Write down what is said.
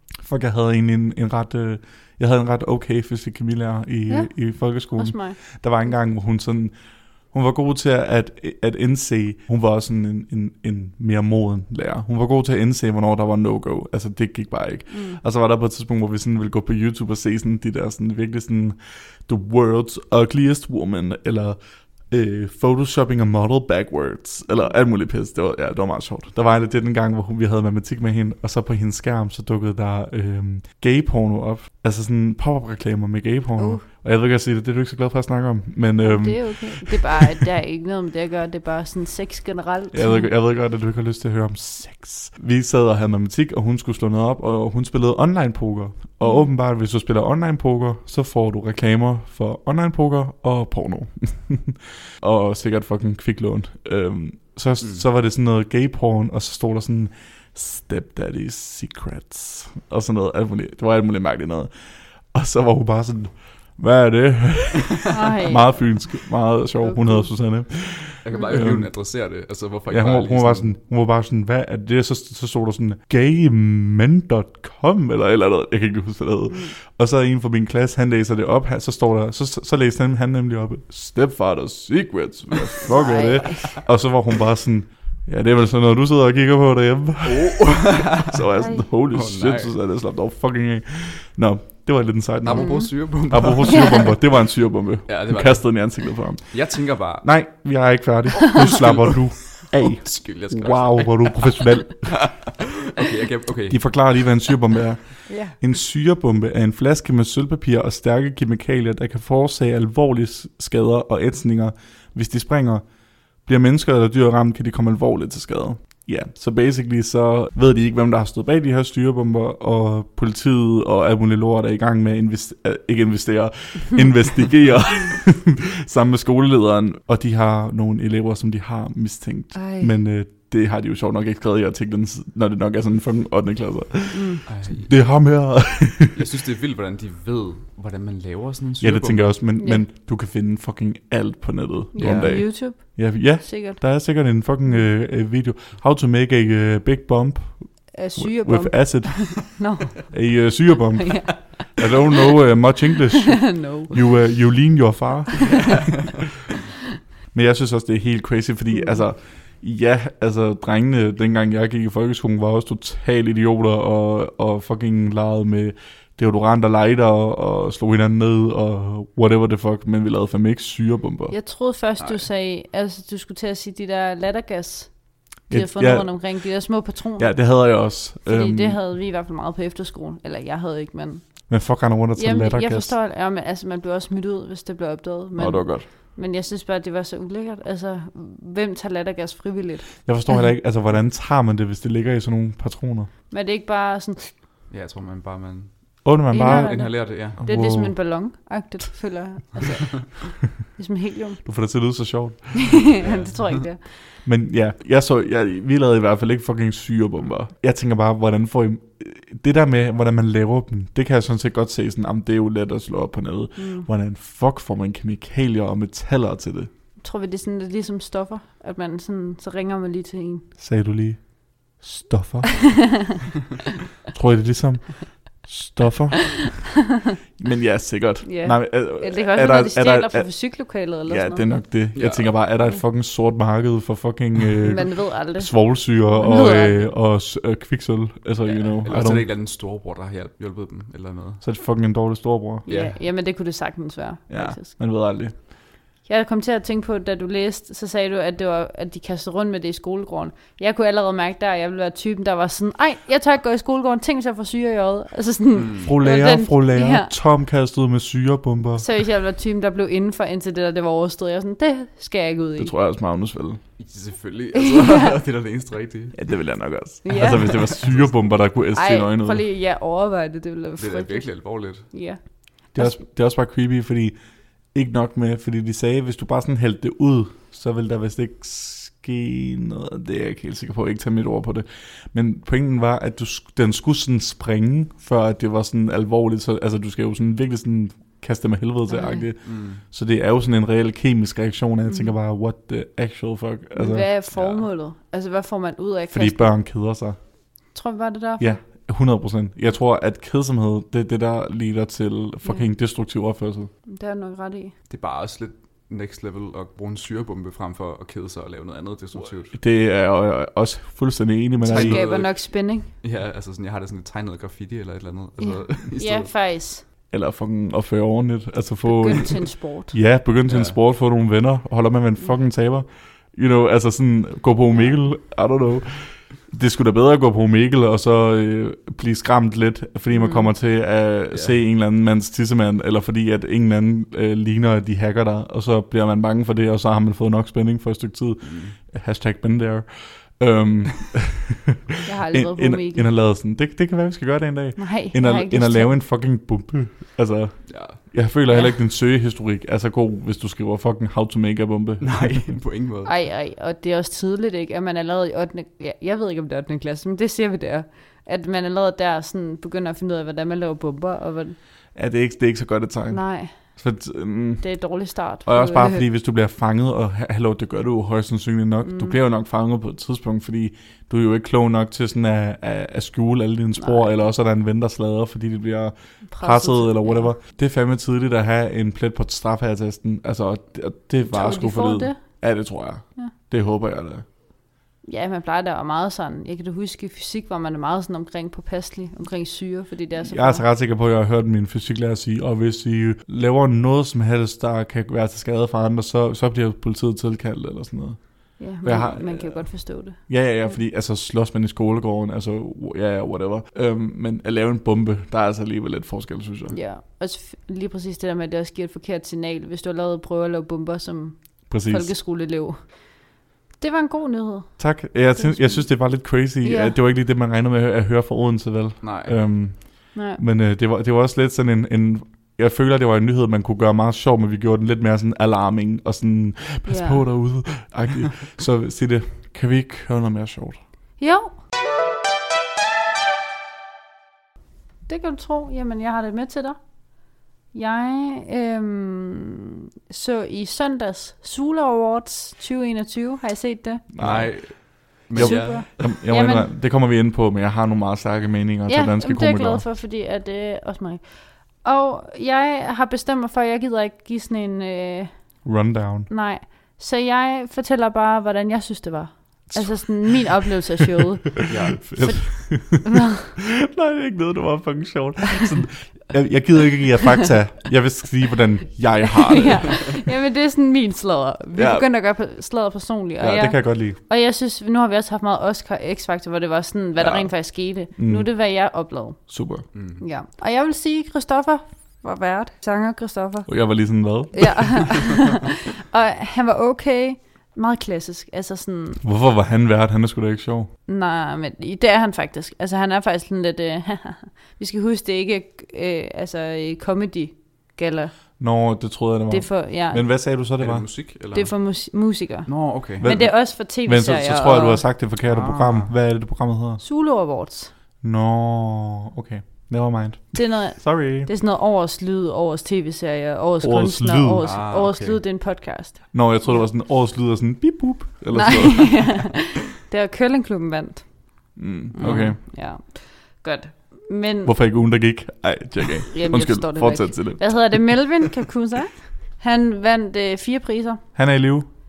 Fuck, jeg havde egentlig en, en ret... Øh, jeg havde en ret okay fysikkemilærer i, ja. Ja. i folkeskolen. Også mig. Der var en gang, hvor hun sådan... Hun var god til at, at indse... Hun var også sådan en, en, en mere moden lærer. Hun var god til at indse, hvornår der var no-go. Altså, det gik bare ikke. Mm. Og så var der på et tidspunkt, hvor vi sådan ville gå på YouTube og se sådan de der sådan virkelig sådan... The world's ugliest woman, eller... Øh, photoshopping a model backwards, eller alt muligt pis. Det var, ja, det var meget sjovt. Der var en af det den gang, hvor hun, vi havde matematik med hende, og så på hendes skærm, så dukkede der øh, gay-porno op. Altså sådan pop-up-reklamer med gay-porno. Uh. Og jeg ved godt sige det, det er du ikke så glad for at snakke om, men øhm, Det er okay. Det er bare, der er ikke noget med det at gøre, det er bare sådan sex generelt. jeg, ved, jeg ved godt, at du ikke har lyst til at høre om sex. Vi sad og havde matematik, og hun skulle slå noget op, og hun spillede online poker. Og Mm. åbenbart, hvis du spiller online poker, så får du reklamer for online poker og porno. og sikkert fucking kviklån. Øhm, så, mm. så var det sådan noget gay porn, og så stod der sådan stepdaddy's secrets, og sådan noget. Alt muligt. Det var alt muligt mærkeligt noget. Og så var hun bare sådan, hvad er det? Ej. meget fynsk, meget sjov. Hun hedder Susanne. Jeg kan bare ikke lide, Øhm. hun adresserer det. Altså, hvorfor Ja, ikke hun, var- bare lige hun, var bare sådan, hun var bare sådan, hvad er det? Så, så stod der sådan, gaymen.com, eller et eller andet, jeg kan ikke huske, hvad det hed. Og så er en fra min klasse, han læser det op, han, så står der, så, så, så læste han, han nemlig op, Stepfather's Secrets, hvad fuck er det? Og så var hun bare sådan, ja, det er vel sådan noget, du sidder og kigger på derhjemme. så var jeg sådan, Ej. holy Åh, nej. shit, så sagde jeg, slap dog fucking af. Nå, det var lidt en sejt. Apropos mm. syrebomber. Apropos syrebomber, det var en syrebombe. Ja, det Hun var det. kastede den i ansigtet på ham. Jeg tænker bare... Nej, jeg er ikke færdig. Nu slapper du af. Undskyld, jeg skal også- Wow, hvor er du professionel. Okay, jeg kan, okay. De forklarer lige, hvad en syrebombe er. Ja. En syrebombe er en flaske med sølvpapir og stærke kemikalier, der kan forårsage alvorlige s- skader og ætsninger. Hvis de springer, bliver mennesker eller dyr ramt, kan de komme alvorligt til skade. Ja, så basically så ved de ikke, hvem der har stået bag de her styrebomber, og politiet og alt muligt lort er i gang med at invest- øh, ikke investere, investigere sammen med skolelederen, og de har nogle elever, som de har mistænkt. Ej. Men øh, det har de jo sjovt nok ikke skrevet i artiklen, s- når det nok er sådan fucking 8. klasse. Ej, Det er ham her. jeg synes, det er vildt, hvordan de ved, hvordan man laver sådan en ja, syrebombe. det tænker jeg også, men, Ja. men du kan finde fucking alt på nettet på Ja, en på dag. YouTube, Ja, ja, sikkert. der er sikkert en fucking øh, øh, video. How to make a øh, big bump Af wi- syrebom. with acid. No. A uh, syrebomb. ja. I don't know uh, much English. no. You, uh, you lean your far. Men jeg synes også, det er helt crazy, fordi Mm. altså, ja, altså drengene, dengang jeg gik i folkeskolen, var også totalt idioter og, og fucking legede med deodorant og lighter og, og slog hinanden ned og whatever the fuck, men vi lavede fandme ikke syrebomber. Jeg troede først, du Ej. sagde, altså du skulle til at sige de der lattergas, de Ja, har fundet ja. rundt omkring, de der små patroner. Ja, det havde jeg også. Fordi Øhm, det havde vi i hvert fald meget på efterskolen. Eller jeg havde ikke, men... Men fuck, han er rundt og tager Jamen, lattergas. jeg forstår, ja, men, altså, man blev også smidt ud, hvis det blev opdaget. Men, Nå, det var godt. men jeg synes bare, det var så ulækkert. Altså, hvem tager lattergas frivilligt? Jeg forstår heller ikke, altså hvordan tager man det, hvis det ligger i sådan nogle patroner? Men det er ikke bare sådan... Ja, jeg tror, man bare man Åbner man bare... Indånder. inhalerer det, Oh, ja. Det er wow. ligesom Wow. en ballon-agtigt, føler jeg. Altså, ligesom helium. Du får det til at lyde så sjovt. ja, det tror jeg ikke, det er. Men ja, jeg så, jeg, vi lavede i hvert fald ikke fucking syrebomber. Jeg tænker bare, hvordan får I... Det der med, hvordan man laver dem, det kan jeg sådan set godt se sådan, jamen, det er jo let at slå op på nettet. Mm. Hvordan fuck får man kemikalier og metaller til det? tror vi, det er sådan lidt ligesom stoffer, at man sådan, så ringer man lige til en. Sagde du lige stoffer? Tror I, det er ligesom stoffer? Men ja, sikkert. Ja. Nej, men, er, Eller det kan også være, er der- når de er der- stjæler er- fra fysiklokalet eller Ja, sådan det er nok det. Jeg Ja. tænker bare, er der et fucking sort marked for fucking øh, noget. Man ved aldrig. svovlsyre Man ved og, aldrig. øh, og s- øh, kviksøl? Altså, you know. Eller I også er det en don't, eller anden storebror, der har hjælp- hjulpet dem, eller noget. så er det fucking en dårlig storebror. Ja. Ja, jamen det kunne det sagtens være, ja. faktisk. Mm. man ved aldrig. Jeg kom til at tænke på, da du læste, så sagde du, at, det var, at de kastede rundt med det i skolegården. Jeg kunne allerede mærke der, at jeg ville være typen, der var sådan, ej, jeg tør ikke gå i skolegården, tænk sig for syre i øjet. Altså sådan, mm. Fru Eller lærer, den- fru lærer, ja. Tom kastet med syrebomber. så hvis jeg var typen, der blev indenfor, indtil det der, det var overstået. Jeg var sådan, det skal jeg ikke ud i. tror jeg også, Magnus ville. Ja, Selvfølgelig. Altså, det er da det eneste rigtige. Ja, det ville jeg nok også. Ja. Ja. Altså, hvis det var syrebomber, der kunne æste sine Ej, øjne ud. prøv lige, ja, overvej det, det ville være Det er da frygteligt. virkelig alvorligt. Ja. Det er, også, det er også bare creepy, fordi ikke nok med, fordi de sagde, hvis du bare sådan hældte det ud, så ville der vist ikke ske noget. Det er jeg ikke helt sikker på, jeg ikke tage mit ord på det. Men pointen var, at du, sk- den skulle sådan springe, før at det var sådan alvorligt. Så, altså, du skal jo sådan virkelig sådan kaste dem af helvede til. agtigt. Mm. Så det er jo sådan en reel kemisk reaktion, og jeg tænker bare, what the actual fuck? Altså, hvad er Ja. formålet? Ja. Altså, hvad får man ud af at Fordi kaste? børn keder sig. Tror vi bare det der? Ja, 100%. Jeg tror, at kedsomhed, det er det, der leder til fucking destruktiv opførsel. Det er du nok ret i. Det er bare også lidt next level at bruge en syrebombe frem for at kede sig og lave noget andet destruktivt. Det er jeg også fuldstændig enig med Tak. dig Det i. noget- skaber nok spænding. Ja, altså sådan, jeg har det sådan lidt tegnet graffiti eller et eller andet. Altså, i Ja, stedet. faktisk. Eller fucking at føre ordentligt. Altså få... Begynd til en sport. Ja, begynd til Ja. en sport, få nogle venner, holder med, at man fucking taber. You know, altså sådan, gå på Omegle, I don't know. Det skulle da bedre at gå på Omegle, og så øh, blive skræmt lidt, fordi man Mm. kommer til at Ja. se en eller anden mands tissemand, eller fordi at en eller anden øh, ligner, at de hacker dig, og så bliver man bange for det, og så har man fået nok spænding for et stykke tid. Mm. Hashtag been there. Um, Jeg har aldrig været på ind, ind, Omega. ind at lave sådan, det, det kan være, vi skal gøre det en dag. Nej, end jeg har at, ikke end at lyst til lave en fucking bombe. Altså, Ja, jeg føler Ja. heller ikke, din søgehistorik er så god, hvis du skriver fucking how to make a bombe. nej, på ingen måde. Ej, ej, og det er også tidligt, ikke? At man allerede i 8. Ja, jeg ved ikke, om det er 8. klasse, men det siger vi der. At man allerede der sådan begynder at finde ud af, hvordan man laver bomber. Og hvordan... Ja, det er ikke, det er ikke så godt et tegn. Nej, For, um, det er et dårligt start. og også bare Øh, fordi, hvis du bliver fanget, og ha- hallo, det gør du jo højst sandsynligt nok. Mm. Du Mm. bliver jo nok fanget på et tidspunkt, fordi du er jo ikke klog nok til sådan at, at, at skjule alle dine spor, Nej. eller også er der en ven, der slader, fordi de bliver presset, eller whatever. Det er fandme tidligt at have en plet på strafhattesten. Altså, og det, og det Tror var du, sgu de får for lidt. det? Ja, det tror jeg. Ja. Det håber jeg da. Ja, man plejer da at være meget sådan. Jeg kan da huske, i fysik var man da meget sådan omkring påpasselig, omkring syre, fordi det er så Jeg er altså ret sikker på, at jeg har hørt min fysiklærer sige, og hvis I laver noget som helst, der kan være til skade for andre, så, så bliver politiet tilkaldt eller sådan noget. Ja, man, Jeg har- har, man kan jo godt forstå det. Ja, ja, ja, fordi altså slås man i skolegården, altså ja, ja, whatever. Øhm, men at lave en bombe, der er altså alligevel lidt forskel, synes jeg. Ja, og så f- lige præcis det der med, at det også giver et forkert signal, hvis du har lavet prøver at lave bomber som Præcis. folkeskoleelev. Det var en god nyhed. Tak. Jeg, synes, jeg synes, det var lidt crazy. Ja. Yeah. Det var ikke lige det, man regnede med at høre fra Odense, vel? Nej, Øhm, Nej. men øh, det, var, det var også lidt sådan en... en jeg føler, det var en nyhed, man kunne gøre meget sjov, men vi gjorde den lidt mere sådan alarming og sådan, pas Ja. på derude. -agtig. Så sig det, kan vi ikke høre noget mere sjovt? Jo. Det kan du tro. Jamen, jeg har det med til dig. Jeg øhm, så i søndags Sula Awards 2021. Har I set det? nej. Men Jo. ja, Jeg, jeg må Jamen. indrømme, det kommer vi ind på, men jeg har nogle meget stærke meninger til danske jamen, det er jeg glad komikere. for, fordi at, øh, også mig. Og jeg har bestemt mig for, at jeg gider ikke give sådan en... Øh, Rundown. nej. Så jeg fortæller bare, hvordan jeg synes, det var. Altså sådan min oplevelse af showet. ja. Nej, det er ikke noget, der var fucking sjovt. Sådan, jeg, jeg gider ikke give jer fakta. Jeg vil sige, hvordan jeg har det. ja. Jamen, det er sådan min sladder. Vi Ja. ja. begynder at gøre pe- sladder personligt. Og, Ja, jeg, det kan jeg godt lide. og jeg synes, nu har vi også haft meget Oscar og X-Factor, hvor det var sådan, hvad ja. Ja. der rent faktisk skete. Mm. Mm. Nu er det, hvad jeg oplevede. Super. Mm. Ja. Og jeg vil sige, Christoffer var vært. Sanger Christoffer. Og jeg var lige sådan, hvad? Ja. og han var okay. Meget klassisk. Altså sådan, Hvorfor var han vært? Han er sgu da ikke sjov. nej, men i- det er han faktisk. Altså han er faktisk sådan lidt, øh, vi skal huske, det er ikke øh, altså, comedy gala. Nå, det troede jeg, det var. Det er for, ja, Men hvad sagde du så, Er det var? det musik? Eller? det er for mus- musikere. Nå, okay. Hvad- Men det er også for Men så, tv-serier. så tror jeg, og- du har sagt det forkerte Ah. program. Hvad er det, det programmet hedder? Zulu Awards. Nå, okay. Nevermind. Det er, noget, Sorry. det er sådan noget årets lyd, årets tv-serie, årets, Årets kunstner, lyd. årets, Ah, ah, årets okay. lyd, det er en podcast. Nå, jeg tror det var sådan, årets lyder sådan, bip bup, eller Nej, sådan noget. det er Køllingklubben vandt. Mm, okay. Ja, godt. Men, Hvorfor ikke ugen, der gik? Ej, tjek af. Jamen, Undskyld, forstår det heller fortsæt ikke. til det. Hvad hedder det? Melvin Kakusa. Han vandt øh, fire priser. Han er i live.